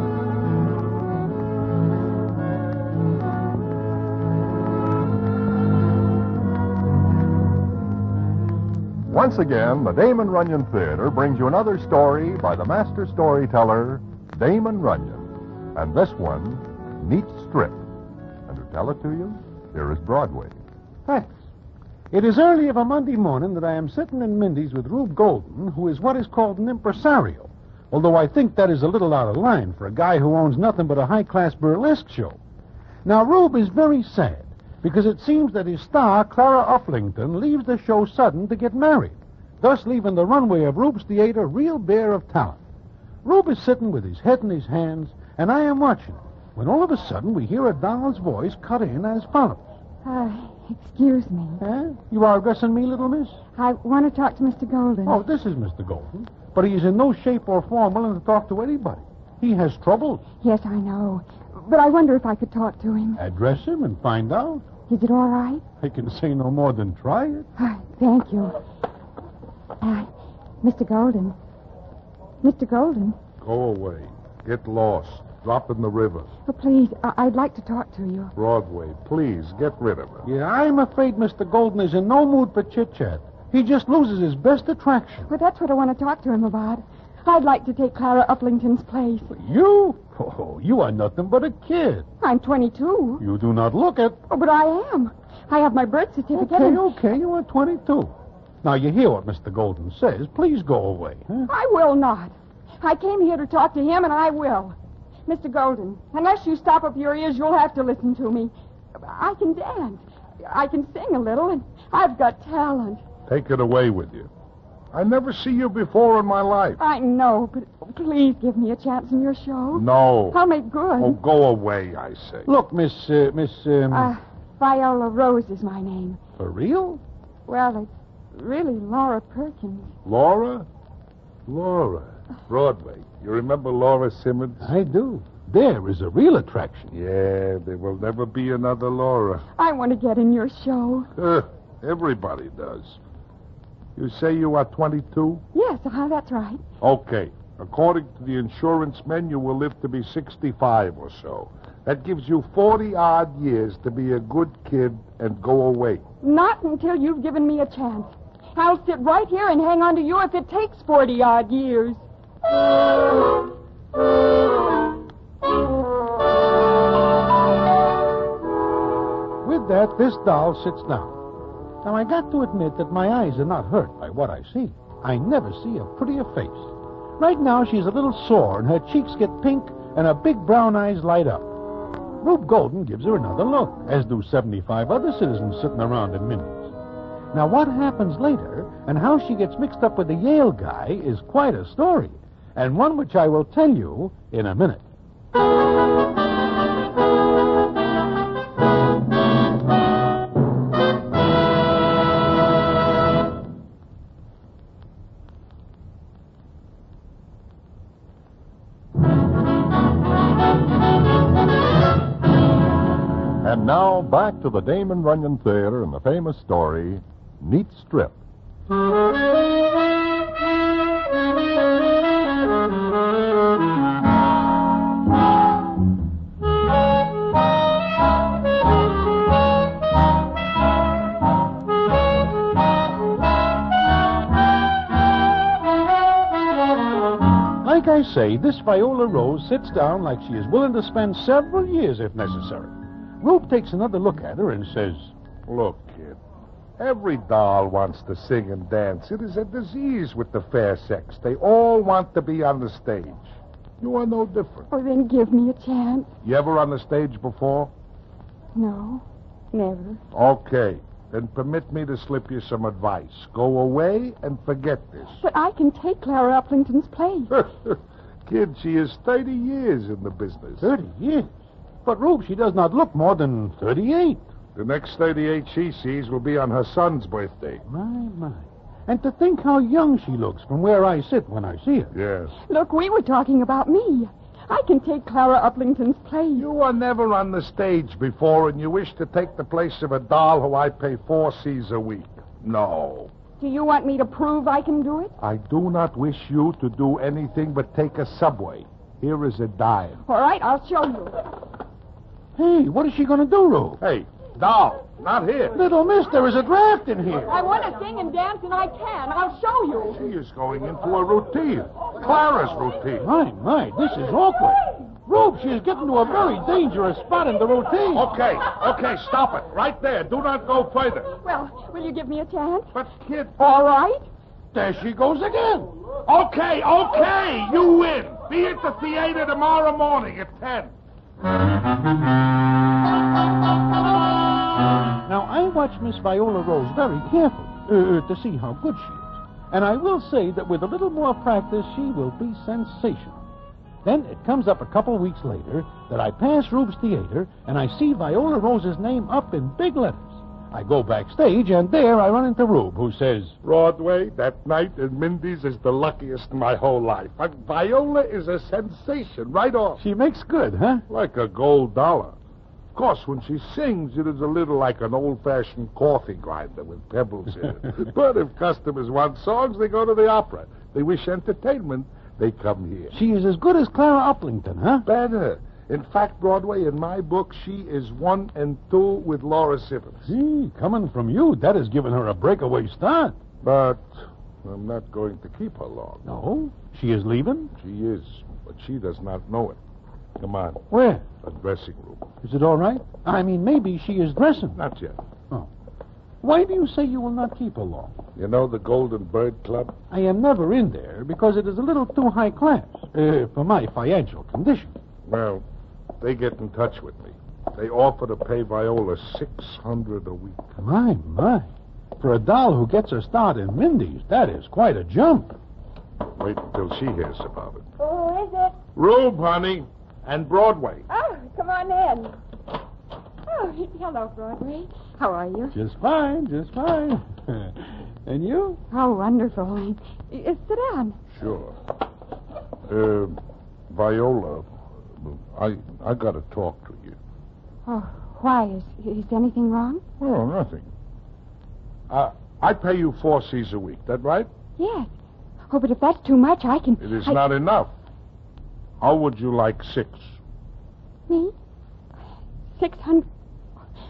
Once again, the Damon Runyon Theater brings you another story by the master storyteller, Damon Runyon. And this one, Neat Strip. And to tell it to you, here is Broadway. Thanks. It is early of a Monday morning that I am sitting in Mindy's with Rube Golden, who is what is called an impresario. Although I think that is a little out of line for a guy who owns nothing but a high class burlesque show. Now, Rube is very sad because it seems that his star, Clara Ufflington, leaves the show sudden to get married, thus leaving the runway of Rube's theater real bare of talent. Rube is sitting with his head in his hands, and I am watching when all of a sudden we hear a doll's voice cut in as follows. Uh, excuse me. Eh? You are addressing me, little miss? I want to talk to Mr. Golden. Oh, this is Mr. Golden. But he is in no shape or form willing to talk to anybody. He has troubles. Yes, I know. But I wonder if I could talk to him. Address him and find out. Is it all right? I can say no more than try it. Uh, thank you. Uh, Mr. Golden. Mr. Golden. Go away. Get lost. Drop in the river. Oh, please, I- I'd like to talk to you. Broadway, please get rid of her. Yeah, I'm afraid Mr. Golden is in no mood for chit chat. He just loses his best attraction. Well, that's what I want to talk to him about. I'd like to take Clara Uplington's place. You? Oh, you are nothing but a kid. I'm 22. You do not look it. Oh, but I am. I have my birth certificate. Okay, and- okay, you are 22. Now, you hear what Mr. Golden says. Please go away. Huh? I will not. I came here to talk to him, and I will. Mr. Golden, unless you stop up your ears, you'll have to listen to me. I can dance. I can sing a little, and I've got talent. Take it away with you. I never see you before in my life. I know, but please give me a chance in your show. No. I'll make good. Oh, go away, I say. Look, Miss, uh, Miss, um, Uh, Viola Rose is my name. for real? Well, it's really Laura Perkins. Laura? Laura. Broadway. You remember Laura Simmons? I do. There is a real attraction. Yeah, there will never be another Laura. I want to get in your show. Ugh, everybody does. You say you are 22? Yes, uh, that's right. Okay. According to the insurance men, you will live to be 65 or so. That gives you 40 odd years to be a good kid and go away. Not until you've given me a chance. I'll sit right here and hang on to you if it takes 40 odd years. With that, this doll sits down. Now, I got to admit that my eyes are not hurt by what I see. I never see a prettier face. Right now, she's a little sore, and her cheeks get pink, and her big brown eyes light up. Rube Golden gives her another look, as do 75 other citizens sitting around in Minnie's. Now, what happens later and how she gets mixed up with the Yale guy is quite a story, and one which I will tell you in a minute. And now, back to the Damon Runyon Theater and the famous story, Neat Strip. Like I say, this Viola Rose sits down like she is willing to spend several years if necessary. Rube takes another look at her and says, Look, kid. Every doll wants to sing and dance. It is a disease with the fair sex. They all want to be on the stage. You are no different. Oh, then give me a chance. You ever on the stage before? No, never. Okay. Then permit me to slip you some advice. Go away and forget this. But I can take Clara Uplington's place. Kid, she is 30 years in the business. 30 years. But Rube, she does not look more than 38. The next 38 she sees will be on her son's birthday. My, my. And to think how young she looks from where I sit when I see her. Yes. Look, we were talking about me. I can take Clara Uplington's place. You are never on the stage before, and you wish to take the place of a doll who I pay four C's a week. No. Do you want me to prove I can do it? I do not wish you to do anything but take a subway. Here is a dime. All right, I'll show you. Hey, what is she going to do, Rube? Hey, doll, not here. Little miss, there is a draft in here. I want to sing and dance, and I can. I'll show you. She is going into a routine. Clara's routine. My, my, this is awkward. Rube, she is getting to a very dangerous spot in the routine. Okay, okay, stop it. Right there. Do not go further. Well, will you give me a chance? But, kid. oh, All right. There she goes again. Okay, okay, you win. Be at the theater tomorrow morning at 10. Now, I watch Miss Viola Rose very carefully uh, to see how good she is. And I will say that with a little more practice, she will be sensational. Then it comes up a couple weeks later that I pass Rube's Theater and I see Viola Rose's name up in big letters. I go backstage and there I run into Rube, who says, Broadway, that night in Mindy's is the luckiest in my whole life. But Viola is a sensation right off. She makes good, huh? Like a gold dollar. Of course, when she sings, it is a little like an old fashioned coffee grinder with pebbles in it. but if customers want songs, they go to the opera. They wish entertainment, they come here. She is as good as Clara Uplington, huh? Better. In fact, Broadway, in my book, she is one and two with Laura Simmons. Gee, coming from you, that has given her a breakaway start. But I'm not going to keep her long. No, she is leaving? She is, but she does not know it. Come on, Where? a dressing room. Is it all right? I mean, maybe she is dressing. Not yet. Why do you say you will not keep her long? You know the Golden Bird Club? I am never in there because it is a little too high class uh, for my financial condition. Well, they get in touch with me. They offer to pay Viola six hundred a week. My, my. For a doll who gets her start in Mindy's, that is quite a jump. Wait until she hears about it. Oh, Who is it? Rube, honey, and Broadway. Oh, come on in. Oh, hello, Broadway. How are you? Just fine, just fine. and you? How Oh, wonderful. Uh, sit down. Sure. Uh, Viola, I I got to talk to you. Oh, why? Is, is anything wrong? Oh, nothing. I I pay you four C's a week. That right? Yes. Oh, but if that's too much, I can. It is I- not enough. How would you like six? Me? Six hundred.